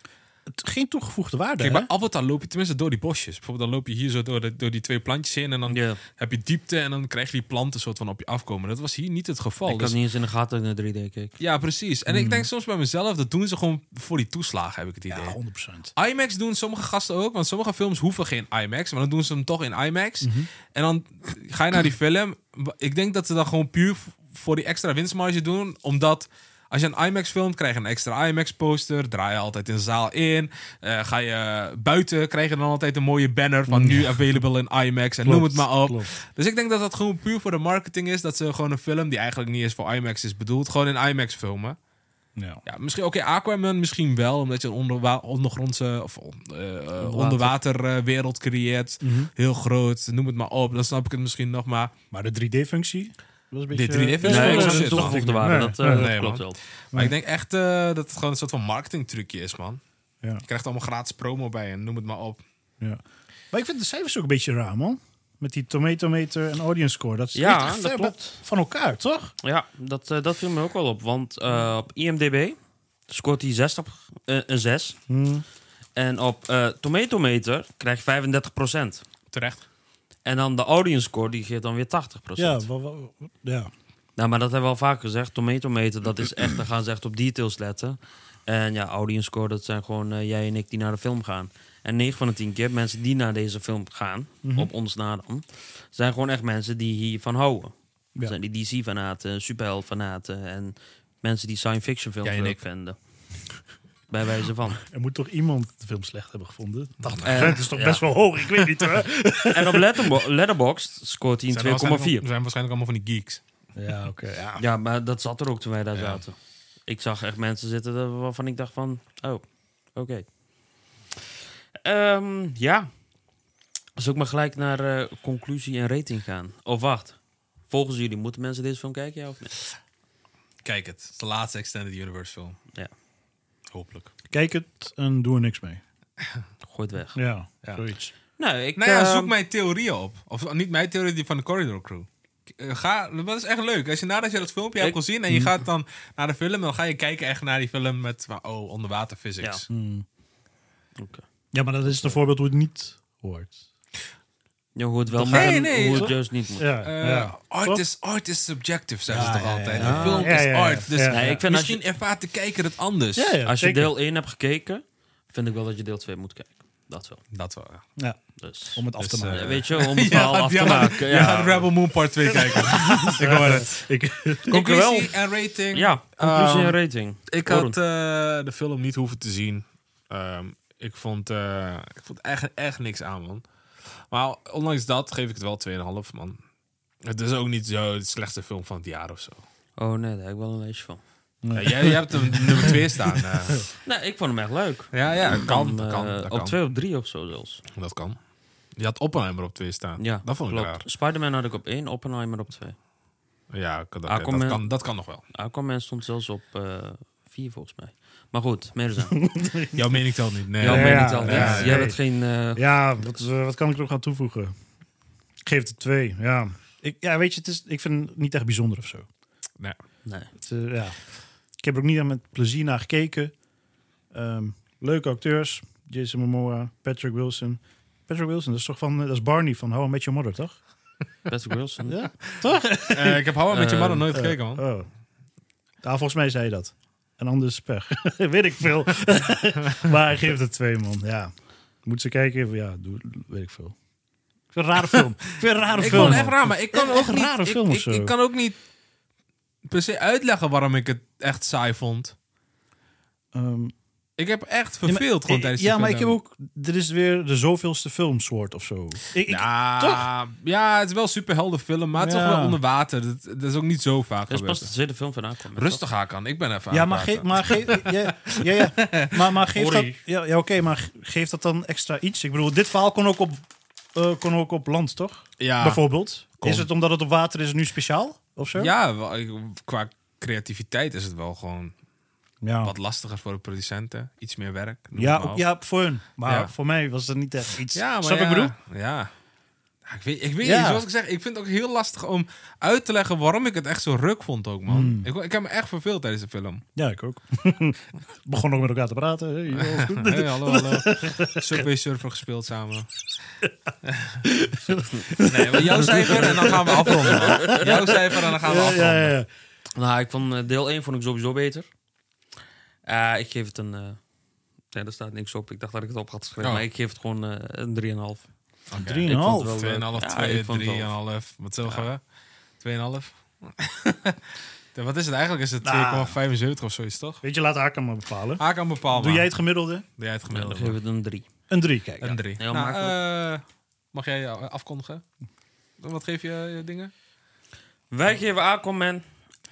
Het- Geen toegevoegde waarde, Kijk, hè? bij Avatar loop je tenminste door die bosjes. Bijvoorbeeld dan loop je hier zo door, de- door die twee plantjes heen en dan Ja. heb je diepte en dan krijg je die planten soort van op je afkomen. Dat was hier niet het geval. Ik Dus- had niet eens in de gaten dat ik naar 3D keek. ja, precies. En ik denk soms bij mezelf, dat doen ze gewoon voor die toeslagen, heb ik het idee. Ja, 100%. IMAX doen sommige gasten ook, want sommige films hoeven geen IMAX, maar dan doen ze hem toch in IMAX. Mhm. En dan ga je naar die film. Ik denk dat ze dat gewoon puur v- voor die extra winstmarge doen, omdat als je een IMAX filmt, krijg je een extra IMAX poster, draai je altijd in de zaal in, Eh, ga je buiten, krijg je dan altijd een mooie banner van nu available in IMAX en noem het maar op. klopt. Dus ik denk dat dat gewoon puur voor de marketing is, dat ze gewoon een film die eigenlijk niet eens voor IMAX is bedoeld, gewoon in IMAX filmen. Ja. Ja, misschien, oké, Aquaman misschien wel, omdat je een onderwa- ondergrondse of eh, eh, onderwaterwereld creëert. Mhm. Heel groot, noem het maar op. Dan snap ik het misschien nog maar. Maar de 3D-functie? was een beetje... 3D-functie eh, Nee, wel ik een zag shit, het man. toegevoegde waarde. Nee, Dat eh, nee, dat nee, klopt man. wel. Maar ik denk echt eh, dat het gewoon een soort van marketingtrucje is, man. Ja, Je krijgt allemaal gratis promo bij en noem het maar op. ja. Maar ik vind de cijfers ook een beetje raar, man. Met die tomatometer en audience score. Dat is Ja, echt dat ver klopt. van elkaar, toch? Ja, dat, eh, dat viel me ook wel op. Want eh, op IMDb scoort hij zes op, eh, een 6. Hmm. En op eh Tomatometer krijg je 35%. Terecht. En dan de audience score, die geeft dan weer 80%. Ja, wa- wa- ja. Nou, maar dat hebben we al vaak gezegd. Tomatometer, dat is echt, dan gaan ze echt op details letten. En ja, audience score, dat zijn gewoon eh, jij en ik die naar de film gaan. En 9 van de 10 keer mensen die naar deze film gaan, Mhm. op ons na dan, zijn gewoon echt mensen die hiervan houden. Ja. Dat zijn die DC-fanaten, superheld-fanaten en mensen die science fiction films Jij en leuk ik. vinden. Bij wijze van. Er moet toch iemand de film slecht hebben gevonden? 80% En- is toch ja. best wel hoog? Ik weet niet, hoor. En op Letterbo- Letterboxd scoort hij Zijn waarschijnlijk, een 2,4. zijn waarschijnlijk allemaal van die geeks. Ja, oké. ja. Ja, maar dat zat er ook toen wij daar zaten. Ik zag echt mensen zitten daar waarvan ik dacht van, oh, oké. Ehm, ja. Zal ik maar gelijk naar eh, conclusie en rating gaan? Of wacht. Volgens jullie moeten mensen deze film kijken, ja of nee? Kijk het, het is de laatste Extended Universe film. Ja, Hopelijk. Kijk het en doe er niks mee. gooi het weg. Ja, Ja. zoiets. Nou, ik, Nou ja, ehm, zoek mijn theorieën op. Of niet mijn theorie, die van de Corridor Crew. Eh, Ga, dat is echt leuk. Als je nadat je dat filmpje hebt Ik- gezien Mm. en je gaat dan naar de film, dan ga je kijken echt naar die film met van, oh, onderwater physics. Ja. oké. Ja, maar dat is een voorbeeld hoe het niet hoort. Je hoort wel, maar Nee, en nee, hoe toch? het juist niet moet. Ja, Eh, ja. art, Toch? is, art is subjective, zeggen ze toch ja, ja, altijd. ja. Een film Ja, ja, is ja. art. Dus Ja, ja. Nee, ik vind als je- misschien ervaart de kijker het anders. Ja, ja, Als je zeker. deel 1 hebt gekeken, vind ik wel dat je deel 2 moet kijken. Dat wel. Dat wel. ja. Ja, Dus, om het af te Dus, eh, maken. eh, weet je, om het verhaal af te ja, maken. ja. Ja. gaat Rebel Moon Part 2 kijken. Dus, ik eh, hoor het. Ik, Conclusie en rating. Ja, conclusie Ehm, en rating. Ik Warren. had eh, de film niet hoeven te zien. Ehm, ik vond, eh, ik vond echt, echt niks aan, man. Maar ondanks dat geef ik het wel 2,5, man. Het is ook niet zo de slechtste film van het jaar of zo. Oh nee, daar heb ik wel een lijstje van. Ja, jij, jij hebt hem nummer 2 staan. eh. Nee, ik vond hem echt leuk. ja, ja, dat kan. Om, Dat kan, eh, dat op kan. twee op drie of zo zelfs. Dat kan. Je had Oppenheimer op 2 staan. Ja, dat vond ik klopt. raar. Spider-Man had ik op één, Oppenheimer op twee. Ja, dat, dat, Aquaman. dat kan, dat kan nog wel. Aquaman stond zelfs op eh, vier volgens mij. Maar goed, meer zijn. Jouw mening telt niet. Nee. Jouw Ja, mening telt ja, niet. ja, Jij nee. bent geen... eh, ja, wat, eh, wat kan ik er nog aan toevoegen? Ik geef het twee, ja. Ik, ja, weet je, het is, ik vind het niet echt bijzonder of zo. Nee. nee. Het, eh, ja. Ik heb er ook niet aan met plezier naar gekeken. Ehm, leuke acteurs. Jason Momoa, Patrick Wilson. Patrick Wilson, dat is toch van... eh, dat is Barney van How I Met Your Mother, toch? Patrick Wilson. Ja, toch? Eh, ik heb How I Met Your Mother Ehm, nooit gekeken, man. Oh. Ja, volgens mij zei je dat. En anders pech. weet ik veel. maar hij geeft het twee, man. Ja. Moet ze kijken? Ja, doe, weet ik veel. Ik vind het een rare film. ik vind het een rare ik film. vond het echt man. raar, maar ik kan ook Echt niet... rare ik- film of ik, zo. ik kan ook niet per se uitleggen waarom ik het echt saai vond. Ehm, Ik heb echt verveeld gewoon tijdens die Ja, maar ik heb film. ook... Dit is weer de zoveelste filmsoort of zo. Ik, ik, Nou, Ja, het is wel een superheldenfilm, maar het is Ja. toch wel onder water. Dat, dat is ook niet zo vaak Dat is gebeurd. pas de tweede film van Aquaman. Rustig aan kan, ik ben even Ja, aan maar, het geef, praten. maar, geef, ja, ja, ja. maar, maar geef dat... Sorry. Ja, ja oké, maar ge- geeft dat dan extra iets? Ik bedoel, dit verhaal kon ook op, eh, kon ook op land, toch? Ja. Bijvoorbeeld. Kon. Is het omdat het op water is nu speciaal? Of zo? Ja, wel, ik- qua creativiteit is het wel gewoon Ja, wat lastiger voor de producenten. Iets meer werk. noem Oh. ja, het maar ook- op. ja voor hun. Maar Ja. voor mij was dat niet echt iets. Ja, maar Snap ja, ik bedoel? Ja. Ja, Ik weet, ik weet Ja. niet, zoals ik zeg, ik vind het ook heel lastig om uit te leggen waarom ik het echt zo ruk vond ook, man. Hmm. Ik, ik heb me echt verveeld tijdens de film. Ja, ik ook. Begon ook met elkaar te praten. Hey, joh, alles goed? Hey, hallo, hallo. Subway Surfer gespeeld samen. nee, maar jouw cijfer en dan gaan we afronden, man. Jouw cijfer en dan gaan we ja, afronden. ja, ja. Nou, ik vond eh, deel 1 vond ik sowieso beter. Eh, ik geef het een... eh nee, daar staat niks op. Ik dacht dat ik het op had geschreven. Oh. Maar ik geef het gewoon eh, een 3,5. Oké. Ik vond het 3,5. wel- eh, 2,5, Ja, 2, ik vond het wel. 3,5. Wat zeggen we? 2,5? Ja, Wat is het eigenlijk? Is het Nou. 2,75 of zoiets, toch? Weet je, laat Hakan maar bepalen. Haak aan bepaal, Doe maar. jij het gemiddelde? Doe jij het Dan gemiddelde. geef ik het een 3. Een 3, kijk. Een 3. Heel nou, makkelijk. eh, mag jij jou afkondigen? Wat geef je eh, je dingen? Wij geven Aquaman